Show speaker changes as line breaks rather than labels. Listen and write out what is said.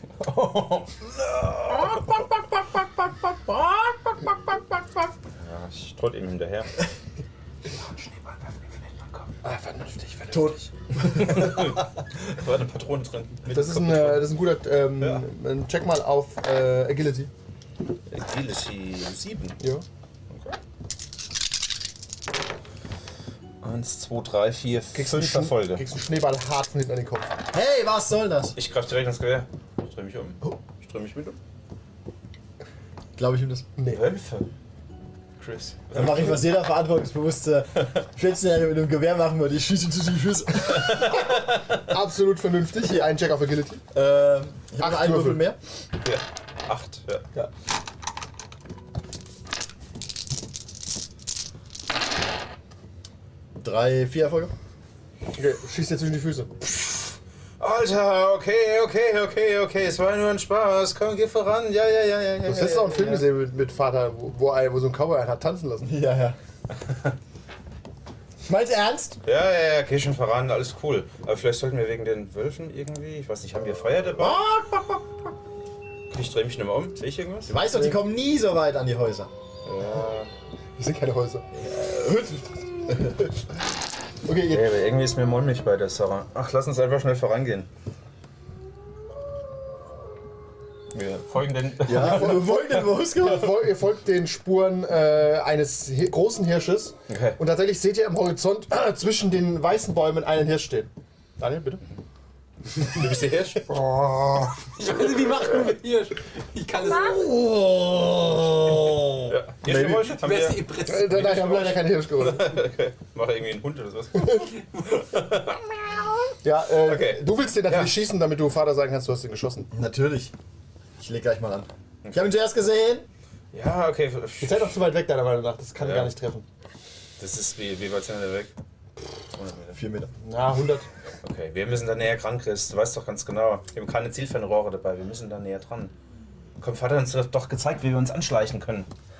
Ja, ich troll ihm hinterher.
Ah, vernünftig, vernünftig.
Tot.
Da war eine Patrone drin. Mit
Das ist ein, äh, das ist ein guter ähm, ein Check mal auf äh, Agility.
Agility 7.
Ja.
1, 2, 3, 4,
einen
5
Schn-
Erfolge.
kriegst einen Schneeball hart von hinten an den Kopf.
Hey, was soll das?
Ich greife direkt ins Gewehr. Ich drehe mich um. Ich drehe mich mit um.
Glaube ich ihm das?
Nee.
Wölfe. Chris.
Dann mache ich, was jeder verantwortungsbewusste Spitzenjäger mit einem Gewehr machen würde. Ich schieße ihm zwischen die Füße.
Absolut vernünftig. Hier ein Check auf Agility.
Ähm, ich
Acht
habe einen
Würfel.
Würfel mehr.
Ja. 8. Ja.
Ja. Drei, vier Erfolge.
Okay, schießt dir zwischen die Füße.
Alter, okay, okay, okay, okay. Es war nur ein Spaß. Komm, geh voran. Ja, ja, ja, ja. ja,
Du hast letztens auch einen
äh,
Film gesehen mit, mit Vater, wo, wo, ein- wo so ein Cowboy einen hat tanzen lassen.
Ja, ja. Ich mein's ernst?
Ja, ja, ja, geh schon voran, alles cool. Aber vielleicht sollten wir wegen den Wölfen irgendwie, ich weiß nicht, haben wir Feuer dabei? Ich drehe mich nochmal um. Sehe ich irgendwas?
Weiß doch, die kommen nie so weit an die Häuser.
Ja.
Das sind keine Häuser. Okay,
Nee,
jetzt.
aber irgendwie ist mir mulmig bei der Sarah. Ach, lass uns einfach schnell vorangehen. Wir folgen den.
Ja, wir wollen den
Ihr
Moskau.
fol- Ihr folgt den Spuren äh, eines hi- großen Hirsches.
Okay.
Und tatsächlich seht ihr am Horizont äh, zwischen den weißen Bäumen einen Hirsch stehen. Daniel, bitte.
Du bist der Hirsch? Oh.
Ich weiß nicht, wie macht man mit Hirsch? Ich kann es nicht.
Ja. Hirschgeräusche? Haben
Wer ist die
wir.
Impresse?
Äh, da- da- wir haben leider keine Hirschgeräusche.
Mach irgendwie einen Hund oder sowas.
Ja, äh,
Okay.
du willst den natürlich schießen, damit du Vater sagen kannst, du hast ihn geschossen.
Natürlich. Ich leg gleich mal an. Ich habe ihn zuerst gesehen.
Ja, okay.
Ihr seid doch zu weit weg, deiner Meinung nach. Das kann
Ja.
gar nicht treffen.
Das ist wie, wie weit sind wir weg? 100 Meter.
Vier Meter.
Na, 100.
Okay, wir müssen da näher dran, Chris. Du weißt doch ganz genau. Wir haben keine Zielfernrohre dabei. Wir müssen da näher dran. Komm, Vater hat uns doch gezeigt, wie wir uns anschleichen können.